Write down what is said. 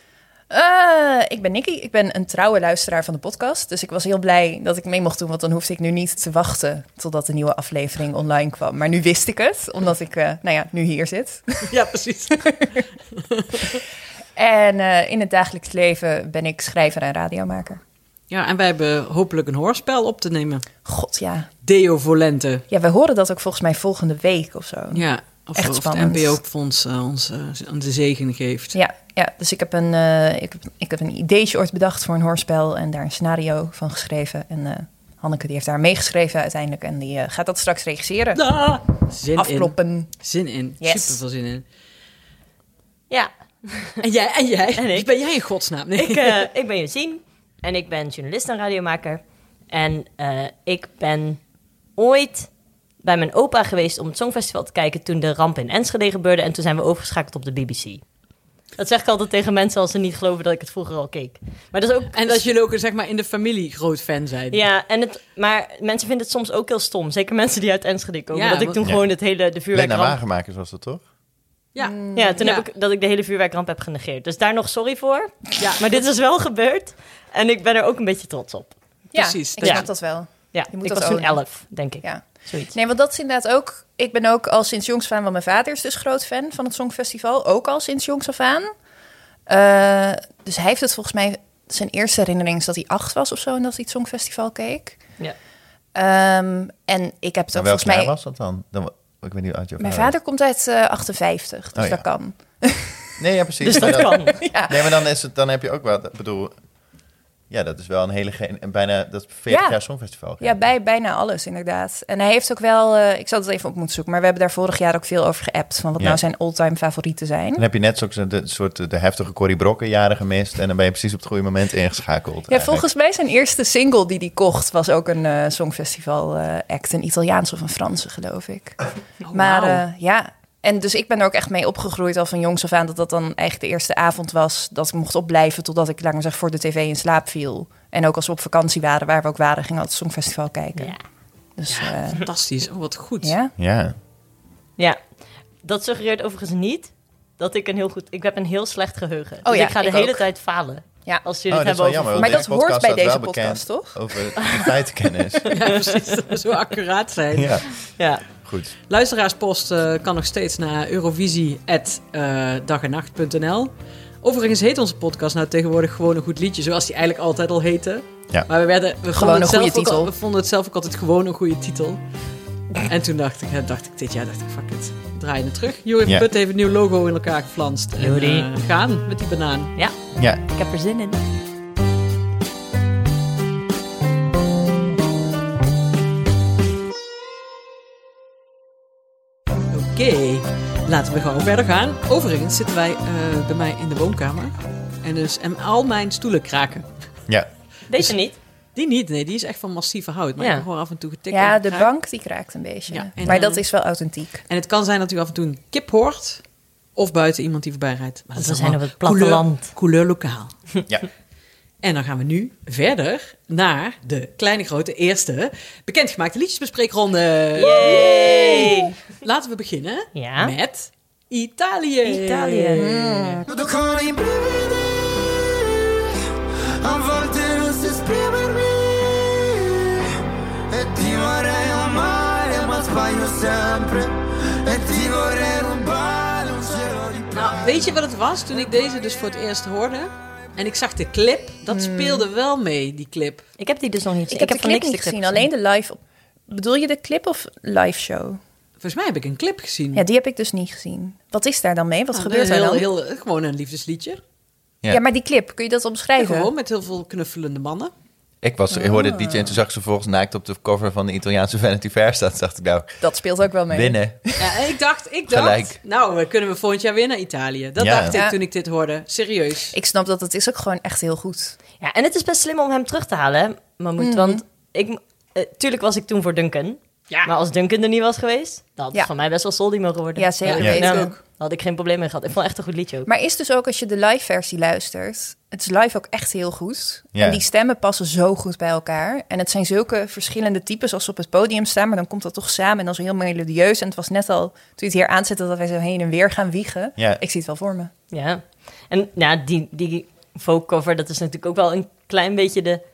Eh, ik ben Nicky. Ik ben een trouwe luisteraar van de podcast. Dus ik was heel blij dat ik mee mocht doen. Want dan hoefde ik nu niet te wachten totdat de nieuwe aflevering online kwam. Maar nu wist ik het, omdat ik eh, nou ja, nu hier zit. Oh. Ja, precies. En eh, in het dagelijks leven ben ik schrijver en radiomaker. Ja, en wij hebben hopelijk een hoorspel op te nemen. God ja. Deo Volente. Ja, we horen dat ook volgens mij volgende week of zo. Ja, of, Echt of het spannend. NPO-fonds eh, ons eh, aan de zegen geeft. Ja, ja dus ik heb, een, eh, ik, heb, ik heb een ideetje ooit bedacht voor een hoorspel en daar een scenario van geschreven. En eh, Hanneke die heeft daar meegeschreven uiteindelijk en die eh, gaat dat straks regisseren. Ah, zin Afkloppen. in. Zin in. Yes. Super veel zin in. Ja. En jij, en jij. En ik. Dus Ben jij in godsnaam? Nee. Ik, eh, ik ben Josien en ik ben journalist en radiomaker. En eh, ik ben ooit bij mijn opa geweest om het Songfestival te kijken toen de ramp in Enschede gebeurde. En toen zijn we overgeschakeld op de BBC. Dat zeg ik altijd tegen mensen als ze niet geloven dat ik het vroeger al keek. Maar dat is ook... En dat jullie ook zeg maar, in de familie groot fan zijn. Ja, en het, maar mensen vinden het soms ook heel stom. Zeker mensen die uit Enschede komen. Ja, dat ik want- toen Ja. gewoon het hele de Lena vuurwerkramp... Wagenmakers was dat toch? ja. Ja, toen Ja. heb ik dat ik de hele vuurwerkramp heb genegeerd. Dus daar nog sorry voor. Ja. Maar dit is wel gebeurd. En ik ben er ook een beetje trots op. Precies, dus- Ja, dat ik snap je- dat wel. Ja, Je moet ik dat was toen ownen. elf, denk ik. Ja. Zoiets. Nee, want dat is inderdaad ook... Ik ben ook al sinds jongs af aan... Want mijn vader is dus groot fan van het Songfestival. Ook al sinds jongs af aan. Eh, dus hij heeft het volgens mij... Zijn eerste herinnering is dat hij acht was of zo... en dat hij het Songfestival keek. Ja. Ehm, en ik heb het ook En welk volgens jaar mij... was dat dan? dan? wa- Ik weet niet hoe oud je Mijn vader komt uit eh, 58, dus Oh, ja. dat kan. was. Nee, ja, precies. Dus Maar dat kan. Ja. Nee, maar dan, is het, dan heb je ook wel... Ik bedoel, ja, dat is wel een hele... ge- en Bijna, dat is 40 Ja. jaar Songfestival. Ja, bij bijna alles inderdaad. En hij heeft ook wel, eh, ik zal het even op moeten zoeken, maar we hebben daar vorig jaar ook veel over geappt van wat Ja. nou zijn all-time favorieten zijn. Dan heb je net zo'n soort- de, soort eh, de heftige Corrie Brokken jaren gemist. En dan ben je precies op het goede moment ingeschakeld. Ja, eigenlijk. volgens mij zijn eerste single die hij kocht was ook een eh, songfestival eh, act, een Italiaans of een Franse geloof ik. Oh, maar wauw. eh, ja, en dus ik ben er ook echt mee opgegroeid al van jongs af aan dat dat dan eigenlijk de eerste avond was dat ik mocht opblijven totdat ik langer zeg voor de tv in slaap viel. En ook als we op vakantie waren, waar we ook waren, gingen we altijd songfestival kijken. Ja. Dus eh, Ja, fantastisch. Oh, wat goed. ja. Ja. ja. Dat suggereert overigens niet dat ik een heel goed... Ik heb een heel slecht geheugen. Oh dus ja, ik ga de ik hele ook. tijd falen. Ja. Als Oh, jullie dat het is wel hebben jammer. over... Maar want dat deze hoort bij staat deze wel bekend podcast, toch? Over feitenkennis. Ja, precies. Dat we zo accuraat zijn. ja, Ja. goed. Luisteraarspost eh, kan nog steeds naar eh, eurovisie.dagennacht.nl. Overigens heet onze podcast nou tegenwoordig gewoon een goed liedje, zoals die eigenlijk altijd al heette. Ja. Maar we, werden, we, Gewoon vonden een het zelf goede ook al- titel. we vonden het zelf ook altijd gewoon een goede titel. En toen dacht ik, hè, dacht ik dit jaar, dacht ik, fuck it, we draaien het terug. Jury Ja. Put heeft een nieuw logo in elkaar geflanst. En Joeri. eh, gaan met die banaan. ja, Ja, ik heb er zin in. Oké, laten we gewoon verder gaan. Overigens zitten wij eh, bij mij in de woonkamer. En, dus, en al mijn stoelen kraken. ja. Deze niet. Die niet, nee, die is echt van massieve hout. Maar Ja. ik hoor af en toe getikken. Ja, de bank. bank die kraakt een beetje. Ja, en, maar eh, dat is wel authentiek. En het kan zijn dat u af en toe een kip hoort. Of buiten iemand die voorbij rijdt. Maar dat Want we is zijn allemaal op het platteland. Couleur, couleur lokaal. ja. En dan gaan we nu verder naar de kleine grote eerste bekendgemaakte liedjesbespreekronde. Yay! Laten we beginnen Ja. met Italië. Italië. Tutto con i brividi, a volte non so esprimermi E ti vorrei amare ma sbaglio sempre E ti vorrei rubare un cielo di Nou, weet je wat het was toen ik deze dus voor het eerst hoorde? En ik zag de clip. Dat Hmm. speelde wel mee, die clip. Ik heb die dus nog niet Ik, gezien. heb de van clip niks niet gezien, gezien. alleen de live. Op... Bedoel je de clip of live show? Volgens mij heb ik een clip gezien. Ja, die heb ik dus niet gezien. Wat is daar dan mee? Wat Nou, gebeurt er Hm. heel, dan? Heel, gewoon een liefdesliedje. Ja. maar die clip, kun je dat omschrijven? Gewoon met heel veel knuffelende mannen. Ik, was, ik hoorde het liedje en toen zag ik ze vervolgens naakt op de cover van de Italiaanse Vanity Fair staan. Toen dacht ik nou, Dat speelt ook wel mee. winnen. Ja, ik dacht, ik dacht, Gelijk. nou, we kunnen we volgend jaar weer naar Italië. Dat Ja. dacht ik Ja. toen ik dit hoorde. Serieus. Ik snap dat, het is ook gewoon echt heel goed. Ja, en het is best slim om hem terug te halen, hè, Mahmoud. Mhm. Want ik, eh, tuurlijk was ik toen voor Duncan. Ja. Maar als Duncan er niet was geweest, dan had het Ja. van mij best wel Soldimo geworden. Ja, zeker Ja. Nou, weten. daar had ik geen probleem mee gehad. Ik vond het echt een goed liedje ook. Maar is dus ook als je de live versie luistert, het is live ook echt heel goed. Ja. En die stemmen passen zo goed bij elkaar. En het zijn zulke verschillende types als ze op het podium staan, maar dan komt dat toch samen en dan is het heel melodieus. En het was net al, toen je het hier aanzette, dat wij zo heen en weer gaan wiegen. Ja. Ik zie het wel voor me. Ja. En ja, die, die folk cover, dat is natuurlijk ook wel een klein beetje de...